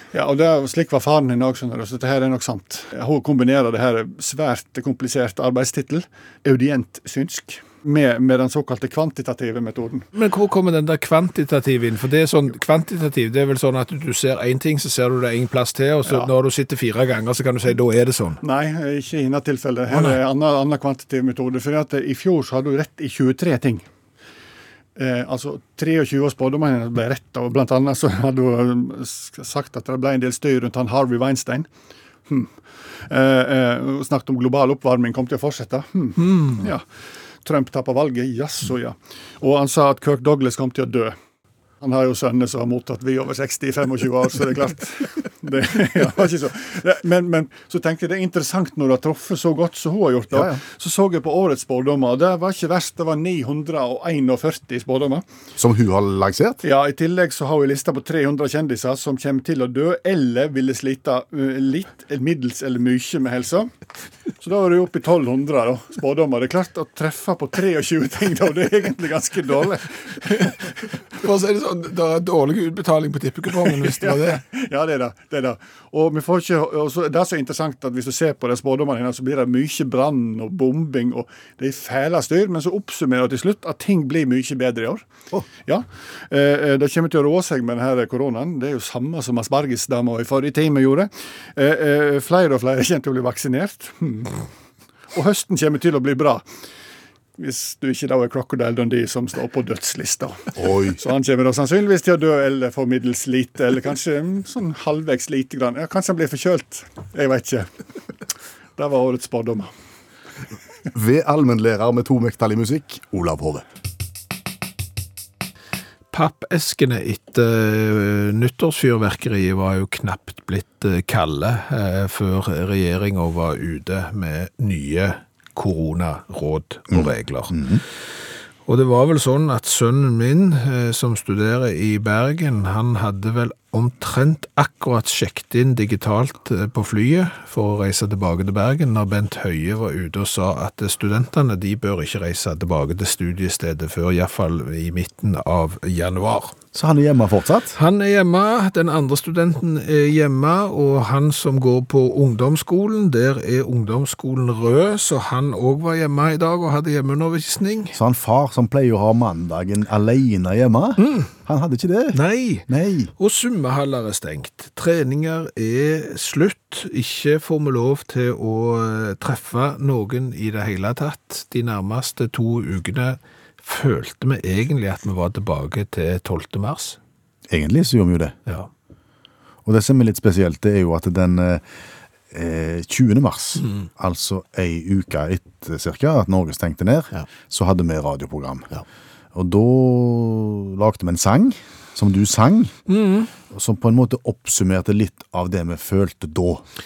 Ja, og det, er- Slik var faren din òg, skjønner du, så dette her er nok sant. Hun kombinerer det her svært kompliserte arbeidstittel, audient synsk, med, med den såkalte kvantitative metoden. Men hvor kommer den der kvantitativ inn? For det er sånn, kvantitativ det er vel sånn at du ser én ting, så ser du det en plass til, og så når du sitter fire ganger, så kan du si da er det sånn. Nei, ikke i dette tilfellet. Her er en annen, annen kvantitativ metode. For at I fjor så hadde du rett i 23 ting. Eh, altså 23 av spådommene hennes ble rett, og blant annet så hadde hun eh, s- sagt at det ble en del støy rundt han Harvey Weinstein. Hm. Eh, eh, hun snakket om global oppvarming kom til å fortsette. Hm. Ja. Trump tapte valget, jaså ja. Og han sa at Kirk Douglas kom til å dø. Han har jo sønner som har mottatt vi over 60 i 25 år, så det er klart. Det, ja, det var ikke så. Det, men, men så tenkte jeg det er interessant når du har truffet så godt som hun har gjort. Da. Ja, ja. Så så jeg på årets spådommer, og det var ikke verst. Det var 941 spådommer. Som hun har lansert? Ja, I tillegg så har hun en liste på 300 kjendiser som kommer til å dø eller ville slite eh, litt, eller middels eller mye med helsa. Så da er du oppe i 1200 da, spådommer. Det er klart å treffe på 23 ting, da. Det er egentlig ganske dårlig. For å si det sånn, det er dårlig utbetaling på tippekupongen hvis det var det. Ja, det er det. det, er det. Og vi får ikke, og så, det er så interessant at hvis du ser på de spådommene hennes, så blir det mye brann og bombing og det er fæle styr, men så oppsummerer hun til slutt at ting blir mye bedre i år. Ja. Eh, eh, det kommer til å rå seg med denne koronaen. Det er jo samme som aspargesdama i forrige time gjorde. Eh, eh, flere og flere kommer til å bli vaksinert. Hmm. Og høsten kommer til å bli bra. Hvis du ikke da er Crocodile Dundee som står på dødslista. Oi. Så han kommer da sannsynligvis til å dø eller få middels lite, eller kanskje mm, sånn halvveis lite grann. Ja, kanskje han blir forkjølt. Jeg vet ikke. Det var årets spådommer. Ved allmennlærer med to vekttall i musikk, Olav Hove. Pappeskene etter eh, nyttårsfyrverkeriet var jo knapt blitt eh, kalde eh, før regjeringa var ute med nye koronaråd og regler. Og det var vel sånn at sønnen min, eh, som studerer i Bergen, han hadde vel omtrent akkurat sjekket inn digitalt eh, på flyet for å reise tilbake til Bergen, når Bent Høie var ute og sa at eh, studentene de bør ikke reise tilbake til studiestedet før iallfall i midten av januar. Så han er hjemme fortsatt? Han er hjemme, den andre studenten er hjemme, og han som går på ungdomsskolen, der er ungdomsskolen rød, så han òg var hjemme i dag og hadde hjemmeundervisning. Så han far som pleier å ha mandagen alene hjemme, han hadde ikke det? Nei, Nei. Og svømmehaller er stengt. Treninger er slutt. Ikke får vi lov til å eh, treffe noen i det hele tatt. De nærmeste to ukene følte vi egentlig at vi var tilbake til 12. mars. Egentlig så gjorde vi jo det. Ja. Og det som er litt spesielt, det er jo at den eh, eh, 20. mars, altså ei uke etter cirka, at Norge stengte ned, Ja. så hadde vi radioprogram. Og da lagde vi en sang, som du sang, som på en måte oppsummerte litt av det vi følte da.